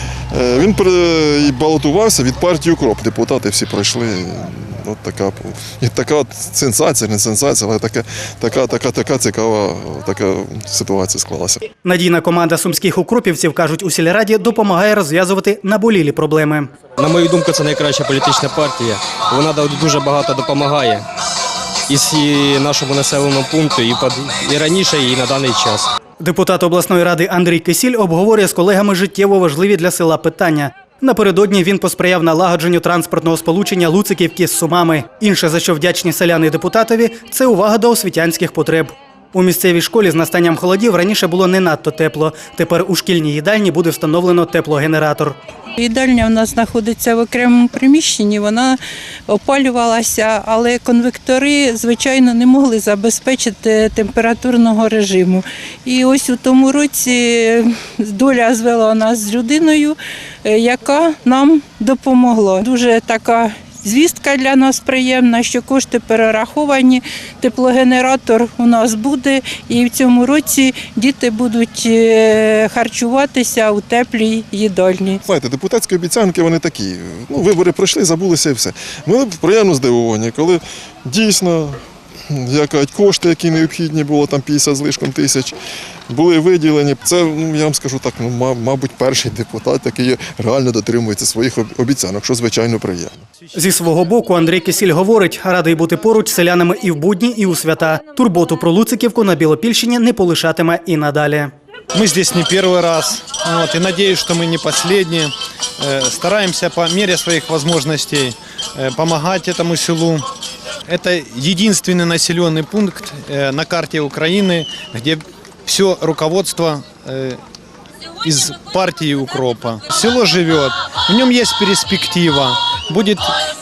він пере- балотувався від партії укроп. Депутати всі пройшли. От така, і така от сенсація, не сенсація, але така, така, така, така цікава така ситуація склалася. Надійна команда сумських укропівців кажуть у сільраді допомагає розв'язувати наболілі проблеми. На мою думку, це найкраща політична партія. Вона дуже багато допомагає і нашому населеному пункту, і, і раніше, і на даний час. Депутат обласної ради Андрій Кисіль обговорює з колегами життєво важливі для села питання. Напередодні він посприяв налагодженню транспортного сполучення Луциківки з Сумами. Інше, за що вдячні селяни депутатові, це увага до освітянських потреб. У місцевій школі з настанням холодів раніше було не надто тепло. Тепер у шкільній їдальні буде встановлено теплогенератор. Їдальня в нас знаходиться в окремому приміщенні, вона опалювалася, але конвектори, звичайно, не могли забезпечити температурного режиму. І ось у тому році доля звела нас з людиною, е, яка нам допомогла. Дуже така. Звістка для нас приємна, що кошти перераховані, теплогенератор у нас буде, і в цьому році діти будуть е, харчуватися у теплій їдальні. Знаєте, депутатські обіцянки вони такі. Ну, вибори пройшли, забулися і все. Ми приємно здивовані, коли дійсно як кажуть, кошти, які необхідні було, там 50 з лишком тисяч, були виділені. Це ну я вам скажу так, ну мабуть, перший депутат, який реально дотримується своїх обіцянок, що звичайно приємно. Зі свого боку Андрій Кисіль говорить, радий бути поруч селянами і в будні, і у свята. Турботу про Луциківку на Білопільщині не полишатиме і надалі. Мы здесь не перший раз, вот, и надеюсь, що ми не последние. Стараємося по мере своїх можливостей е, допомагати этому селу. Це єдиний населений пункт е, на карті України, где все руководство э, из партии Укропа. Село живет, в нем есть перспектива. Будет,